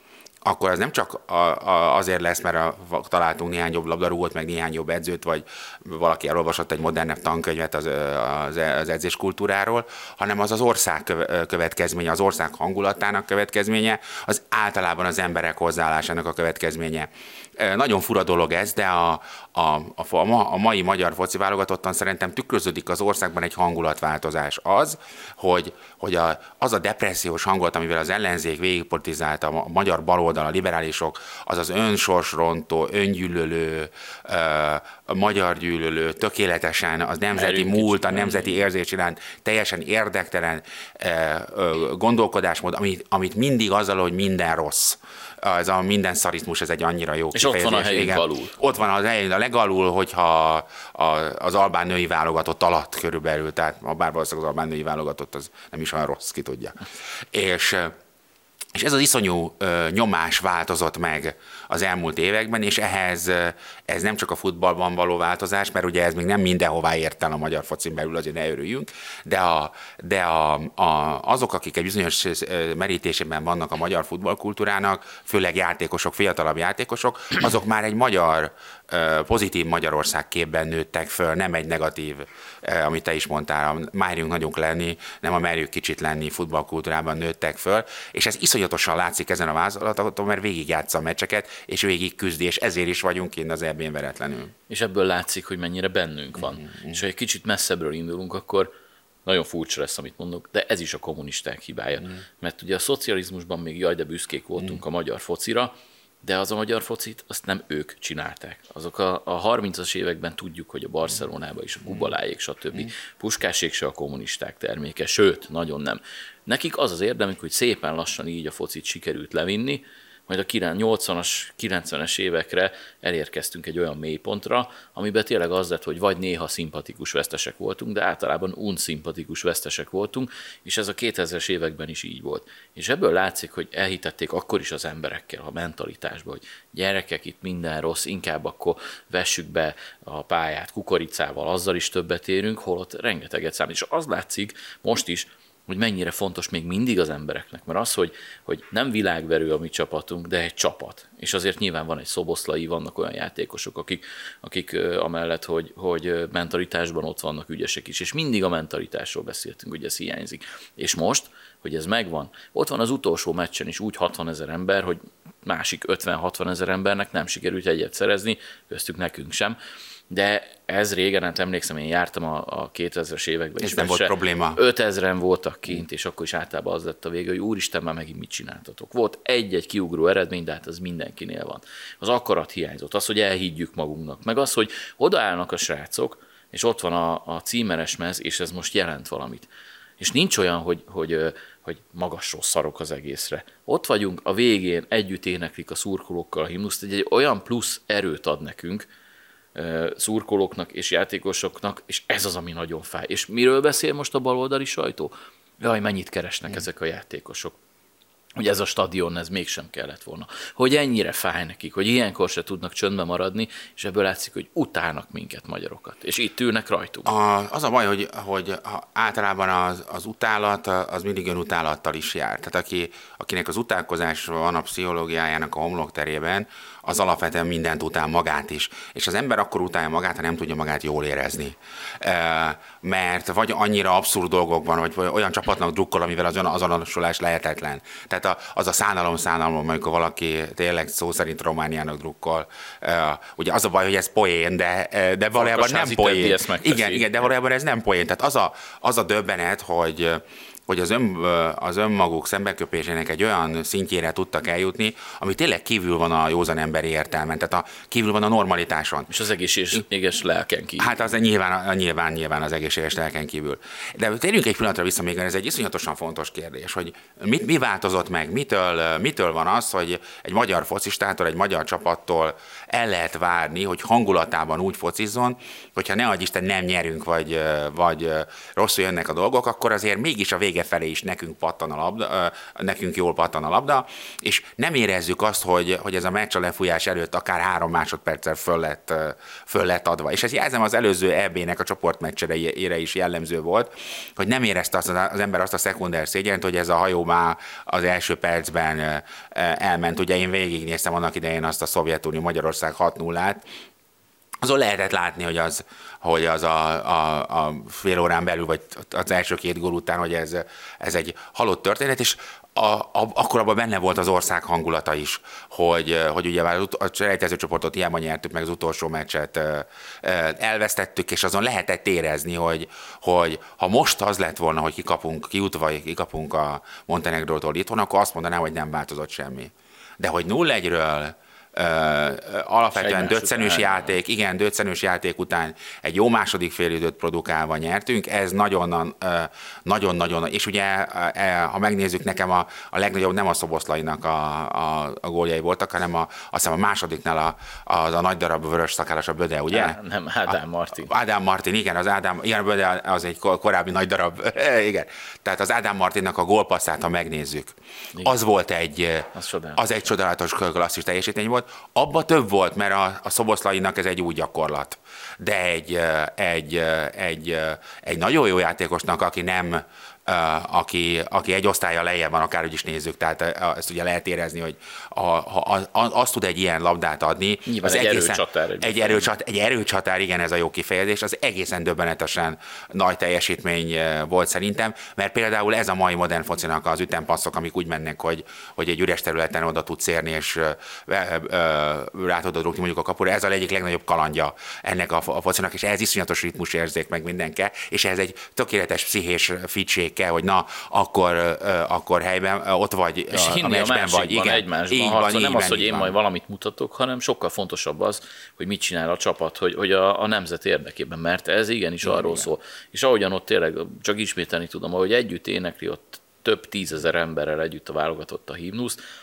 akkor az nem csak azért lesz, mert találtunk néhány jobb labdarúgót, meg néhány jobb edzőt, vagy valaki elolvasott egy modernebb tankönyvet az, az, az edzés kultúráról, hanem az az ország következménye, az ország hangulatának következménye, az általában az emberek hozzáállásának a következménye. Nagyon fura dolog ez, de a, a, a, a mai magyar foci válogatottan szerintem tükröződik az országban egy hangulatváltozás. Az, hogy, hogy a, az a depressziós hangulat, amivel az ellenzék végigpolitizálta a magyar baloldal, a liberálisok, az az önsorsrontó, öngyűlölő, magyar gyűlölő, tökéletesen az nemzeti múlt, a nemzeti érzés iránt teljesen érdektelen gondolkodásmód, amit, amit mindig azzal, hogy minden rossz ez a minden szarizmus, ez egy annyira jó És kifejezés. ott van a helyén Igen. alul. Ott van az helyén a legalul, hogyha a, az albán női válogatott alatt körülbelül, tehát bár valószínűleg az albán női válogatott az nem is olyan rossz, ki tudja. És és ez az iszonyú ö, nyomás változott meg az elmúlt években, és ehhez ez nem csak a futballban való változás, mert ugye ez még nem mindenhová ért el a magyar focin belül, azért ne örüljünk, de, a, de a, a, azok, akik egy bizonyos merítésében vannak a magyar futballkultúrának, főleg játékosok, fiatalabb játékosok, azok már egy magyar, pozitív Magyarország képben nőttek föl, nem egy negatív, amit te is mondtál, márjunk nagyunk lenni, nem a merjük kicsit lenni futballkultúrában nőttek föl, és ez iszonyatosan látszik ezen a vázolaton, mert végigjátsza a meccseket, és végig küzdi, és ezért is vagyunk kint az ebben veretlenül. És ebből látszik, hogy mennyire bennünk van. Mm-hmm. És ha egy kicsit messzebbről indulunk, akkor nagyon furcsa lesz, amit mondok, de ez is a kommunisták hibája. Mm. Mert ugye a szocializmusban még jaj, de büszkék voltunk mm. a magyar focira, de az a magyar focit, azt nem ők csinálták. Azok a, a 30-as években tudjuk, hogy a Barcelonába is, a Kubalájék, stb. Mm. Puskásék se a kommunisták terméke, sőt, nagyon nem. Nekik az az érdemük, hogy szépen lassan így a focit sikerült levinni, majd a 80-as, 90-es évekre elérkeztünk egy olyan mélypontra, amiben tényleg az lett, hogy vagy néha szimpatikus vesztesek voltunk, de általában unszimpatikus vesztesek voltunk, és ez a 2000-es években is így volt. És ebből látszik, hogy elhitették akkor is az emberekkel a mentalitásba, hogy gyerekek, itt minden rossz, inkább akkor vessük be a pályát kukoricával, azzal is többet érünk, holott rengeteget számít. És az látszik most is, hogy mennyire fontos még mindig az embereknek, mert az, hogy, hogy nem világverő a mi csapatunk, de egy csapat. És azért nyilván van egy szoboszlai, vannak olyan játékosok, akik, akik amellett, hogy, hogy mentalitásban ott vannak ügyesek is, és mindig a mentalitásról beszéltünk, hogy ez hiányzik. És most, hogy ez megvan, ott van az utolsó meccsen is úgy 60 ezer ember, hogy másik 50-60 ezer embernek nem sikerült egyet szerezni, köztük nekünk sem de ez régen, hát emlékszem, én jártam a, a 2000-es években. Ez nem volt probléma. 5000-en voltak kint, és akkor is általában az lett a vége, hogy úristen, már megint mit csináltatok. Volt egy-egy kiugró eredmény, de hát az mindenkinél van. Az akarat hiányzott, az, hogy elhiggyük magunknak, meg az, hogy odaállnak a srácok, és ott van a, a címeres mez, és ez most jelent valamit. És nincs olyan, hogy, hogy, hogy magasról szarok az egészre. Ott vagyunk, a végén együtt éneklik a szurkolókkal a himnuszt, egy, egy olyan plusz erőt ad nekünk, szurkolóknak és játékosoknak, és ez az, ami nagyon fáj. És miről beszél most a baloldali sajtó? Jaj, mennyit keresnek mm. ezek a játékosok hogy ez a stadion, ez mégsem kellett volna. Hogy ennyire fáj nekik, hogy ilyenkor se tudnak csöndbe maradni, és ebből látszik, hogy utálnak minket magyarokat. És itt ülnek rajtunk. A, az a baj, hogy, hogy általában az, az utálat, az mindig önutálattal is jár. Tehát aki, akinek az utálkozás van a pszichológiájának a homlokterében, az alapvetően mindent utál magát is. És az ember akkor utálja magát, ha nem tudja magát jól érezni. Mert vagy annyira abszurd dolgok van, vagy olyan csapatnak drukkol, amivel az azonosulás lehetetlen. Tehát az a szánalom szánalom, amikor valaki tényleg szó szerint Romániának drukkol. Ugye az a baj, hogy ez poén, de, de valójában nem poén. Igen, igen, de valójában ez nem poén. Tehát az a, az a döbbenet, hogy hogy az, ön, az önmaguk szembeköpésének egy olyan szintjére tudtak eljutni, ami tényleg kívül van a józan emberi értelmen, tehát a, kívül van a normalitáson. És az egészséges lelken kívül. Hát az nyilván, nyilván, nyilván az egészséges lelken kívül. De térjünk egy pillanatra vissza még, ez egy iszonyatosan fontos kérdés, hogy mit, mi változott meg, mitől, mitől van az, hogy egy magyar focistától, egy magyar csapattól el lehet várni, hogy hangulatában úgy focizzon, hogyha ne Isten nem nyerünk, vagy, vagy rosszul jönnek a dolgok, akkor azért mégis a vége felé is nekünk pattan a labda, nekünk jól pattan a labda, és nem érezzük azt, hogy, hogy ez a meccs a lefújás előtt akár három másodperccel föl lett, föl lett adva. És ez jelzem az előző EB-nek a csoportmeccsere is jellemző volt, hogy nem érezte azt az ember azt a szekunder szégyent, hogy ez a hajó már az első percben elment. Ugye én végignéztem annak idején azt a Szovjetunió Magyarország 6-0-át, azon lehetett látni, hogy az, hogy az a, a, a fél órán belül, vagy az első két gól után, hogy ez, ez egy halott történet, és a, a, akkor abban benne volt az ország hangulata is, hogy, hogy ugye már a selejtező csoportot hiába nyertük meg az utolsó meccset, elvesztettük, és azon lehetett érezni, hogy, hogy ha most az lett volna, hogy kikapunk, kiutva kikapunk a Montenegrótól itthon, akkor azt mondanám, hogy nem változott semmi. De hogy 0-1-ről alapvetően döccenős játék, igen, döccenős játék után egy jó második félidőt produkálva nyertünk, ez nagyon-nagyon, és ugye, e, ha megnézzük, nekem a, a legnagyobb nem a Szoboszlainak a, a, a góljai voltak, hanem a, azt hiszem a másodiknál a, a, a nagy darab vörös szakállas a Böde, ugye? Nem, nem Ádám Martin. A, Ádám Martin, igen, az Ádám, igen, a Böde az egy korábbi nagy darab, igen. Tehát az Ádám Martinnak a gólpasszát, ha megnézzük, igen. az volt egy, az, az egy csodálatos klasszis teljesítmény volt, volt. Abba több volt, mert a, a Szoboszlainak ez egy új gyakorlat. De egy, egy, egy, egy nagyon jó játékosnak, aki nem aki, aki egy osztálya lejjebb van, akárhogy is nézzük, tehát ezt ugye lehet érezni, hogy a, ha azt tud egy ilyen labdát adni, Nyilván az egy egészen, erőcsatár. Egy, egy, erőcsat, egy erőcsatár, igen, ez a jó kifejezés, az egészen döbbenetesen nagy teljesítmény volt szerintem, mert például ez a mai modern focinak az ütempasszok, amik úgy mennek, hogy, hogy egy üres területen oda tudsz érni, és rá tudod rúgni mondjuk a kapura, ez a egyik legnagyobb kalandja ennek a, a focinak, és ez iszonyatos ritmusérzék meg mindenke, és ez egy tökéletes pszichés kell, hogy na, akkor, akkor helyben ott vagy, és a, a meccsben vagy. Igen, egymásban így van, így nem van, az, hogy én van. majd valamit mutatok, hanem sokkal fontosabb az, hogy mit csinál a csapat, hogy, hogy a, a nemzet érdekében, mert ez igenis igen, arról igen. szól. És ahogyan ott tényleg, csak ismételni tudom, hogy együtt énekli ott több tízezer emberrel együtt a válogatott a himnuszt,